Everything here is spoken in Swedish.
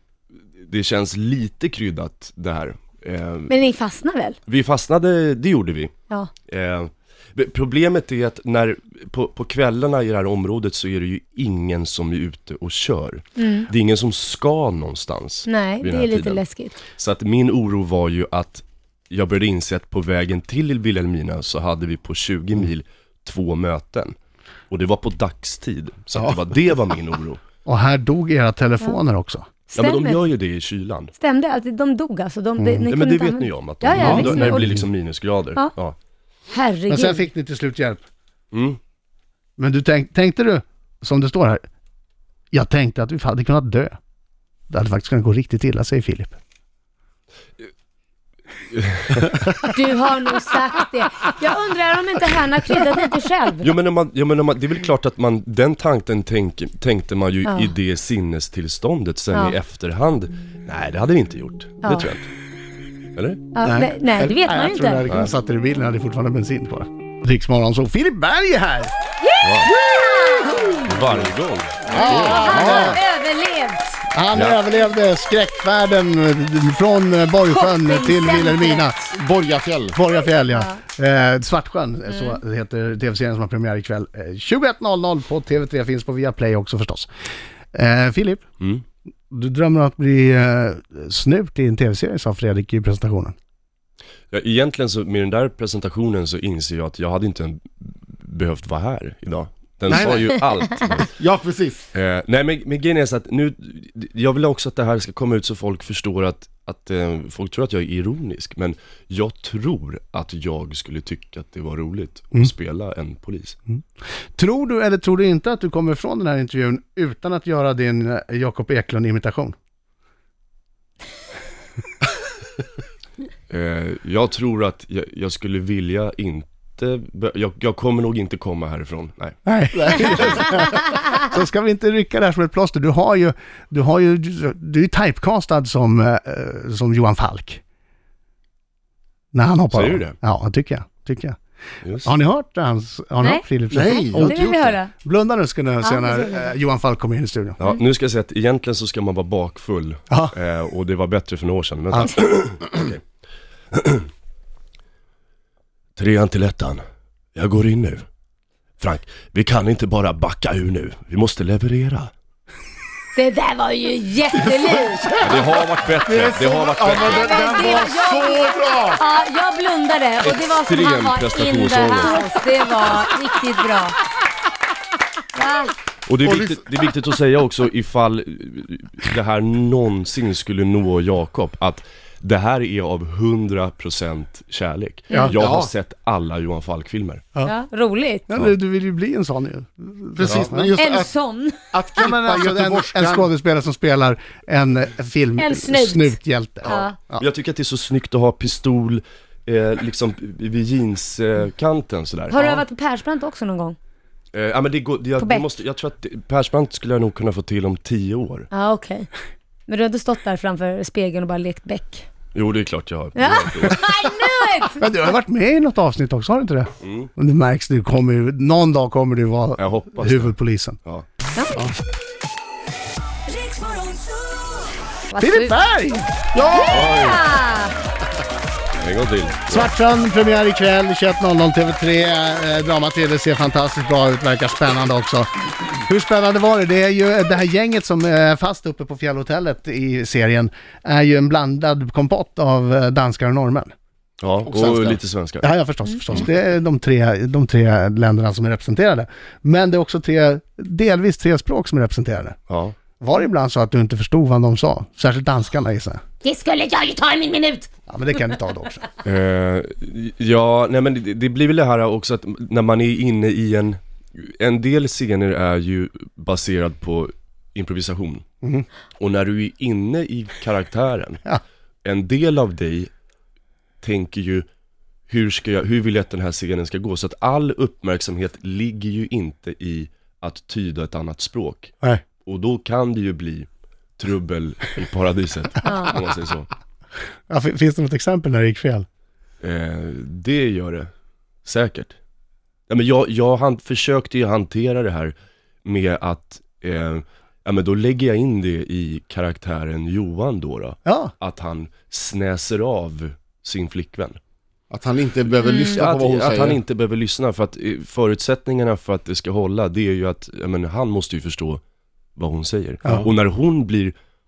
det känns lite kryddat det här. Eh, Men ni fastnar väl? vi fastnade, det gjorde vi. Ja. Eh, problemet är att när, på, på kvällarna i det här området så är det ju ingen som är ute och kör. Det är ingen som ska någonstans. Mm. Nej, vid det den här är lite tiden. läskigt. Så att min oro var ju att jag började inse att på vägen till Vilhelmina så hade vi på 20 Mm. mil två möten. Och det var på dagstid, så att det, var, det var min oro. Och här dog era telefoner också. Ja Stämmer. men de gör ju det i kylan. Stämde att de dog alltså? De, det, ni Nej, kunde men det inte vet använda- ni ju om att de, Ja, ja, då- visst. när det blir liksom minusgrader. Ja. Ja. Herregud. Men sen fick ni till slut hjälp. Mm. Men du tänk, tänkte du, som det står här, jag tänkte att vi hade kunnat dö. Det hade faktiskt kunnat gå riktigt illa, säger Filip. Du har nog sagt det. Jag undrar om inte han har kryddat lite själv. Jo men, när man, ja, men när man, det är väl klart att man, den tanken tänk, tänkte man ju Ja. i det sinnestillståndet sen Ja. i efterhand. Nej det hade vi inte gjort, det Ja. tror jag inte. Eller? Ja, nej, nej, det vet man jag ju tror inte. när jag hade satt er i bilen hade jag fortfarande bensin kvar. Riksmorgon så Filip Berg är här! Varje gång. Han har överlevt. Han Ja. överlevde skräckfärden eh, från eh, Borgsjön till Shoppingcentret. Vilhelmina. Borgafjäll. Borgafjäll ja. Eh, Svartsjön, eh, så heter tv-serien som har premiär ikväll. Eh, 21.00 på TV3, finns på Viaplay också förstås. Eh, Filip, Mm. du drömmer om att bli eh, snut i en tv-serie sa Fredrik i presentationen. Ja, egentligen så med den där presentationen så inser jag att jag hade inte behövt vara här idag. Den Nej, sa nej. ju allt. Ja, precis. Eh, nej men, men grejen är så att nu, jag vill också att det här ska komma ut så folk förstår att, att eh, folk tror att jag är ironisk, men jag tror att jag skulle tycka att det var roligt Mm. att spela en polis. Tror du eller tror du inte att du kommer ifrån den här intervjun utan att göra din eh, Jakob Eklund-imitation? Eh, jag tror att jag, jag skulle vilja inte, be- jag, jag kommer nog inte komma härifrån, nej. Nej. Så ska vi inte rycka det här som ett plåster. Du har ju, du har ju, du är ju typecastad som, eh, som Johan Falk. När han hoppar Säger av. du det? Ja, tycker jag. Tycker jag. Just. Har ni hört hans, har ni Nej. hört Philips? Nej, jag har Det inte vill gjort vi det. höra. Blunda nu ska ni se Ja, det när vill eh, Johan Falk kommer in i studion. Ja, nu ska jag säga att egentligen så ska man vara bakfull Ja. eh, och det var bättre för några år sedan. Ah. Vänta. Ja. Okej. Trean till ettan. Jag går in nu. Frank, vi kan inte bara backa ur nu. Vi måste leverera. Det där var ju jättelikt! Det har varit bättre. Det har varit Ja, bättre. men den, den var så bra! Ja, jag blundade och det var som han Extrem var in the prestationsångest. house. Det var riktigt bra. Va? Och det är viktigt, det är viktigt att säga också ifall eh, det här någonsin skulle nå Jakob att det här är av 100% kärlek. Jag har Ja. sett alla Johan Falk-filmer. Ja, roligt. Ja, du, du vill ju bli en sån ju. Precis, men Alltså, just En att, sån. att Ja, men klippa alltså, en, göteborgskan. en skådespelare som spelar en eh, film, En snut. snuthjälte. Ja. Men Jag tycker att det är så snyggt att ha pistol eh, liksom vid jeanskanten eh, kanten sådär. Har du övat på Persbrandt också någon gång? Eh, ja men det går, det- På jag, det Beck? måste, jag tror att det- Persbrandt skulle jag nog kunna få till om tio år. Ja, okej. Men du har inte stått där framför spegeln och bara lekt bäck? Jo det är klart jag har. Ja. I knew it! Men du har ju varit med i något avsnitt också, har du inte det? Mm. Det märks, du kommer, ju- någon dag kommer du vara Jag hoppas det. huvudpolisen. Ja. Vad Filip surt. Berg! Ja! Ah, En gång till. Svartsjön, premiär ikväll 21.00 TV3. Eh, Drama-TV ser fantastiskt bra ut, verkar spännande också. Hur spännande var det? Det är ju det här gänget som eh, är fast uppe på fjällhotellet i serien är ju en blandad kompott av eh, danskar och norrmän. Ja, och, svenska. lite svenska. Ja, ja förstås, förstås. Det är de tre, de tre länderna som är representerade. Men det är också tre, delvis tre språk som är representerade. Ja. Var det ibland så att du inte förstod vad de sa? Särskilt danskarna gissar jag. det skulle jag ju ta i min minut! Ja, men det kan du ta då också. Eh, ja, nej men det, det blir väl det här också att när man är inne i en... En del scener är ju baserad på improvisation. Och när du är inne i karaktären, Ja. en del av dig tänker ju hur, ska jag, hur vill jag att den här scenen ska gå? Så att all uppmärksamhet ligger ju inte i att tyda ett annat språk. Nej. Och då kan det ju bli trubbel i paradiset, om man säger så. Ja, fin- finns det något exempel när det gick fel? Eh, det gör det. Säkert. Ja, men jag jag han, försökte ju hantera det här med att, eh, ja men då lägger jag in det i karaktären Johan då. då Ja, att han snäser av sin flickvän. Att han inte behöver lyssna på vad hon Att, att säger. han inte behöver lyssna för att eh, förutsättningarna för att det ska hålla det är ju att, ja, men han måste ju förstå vad hon säger. Ja. Och när hon blir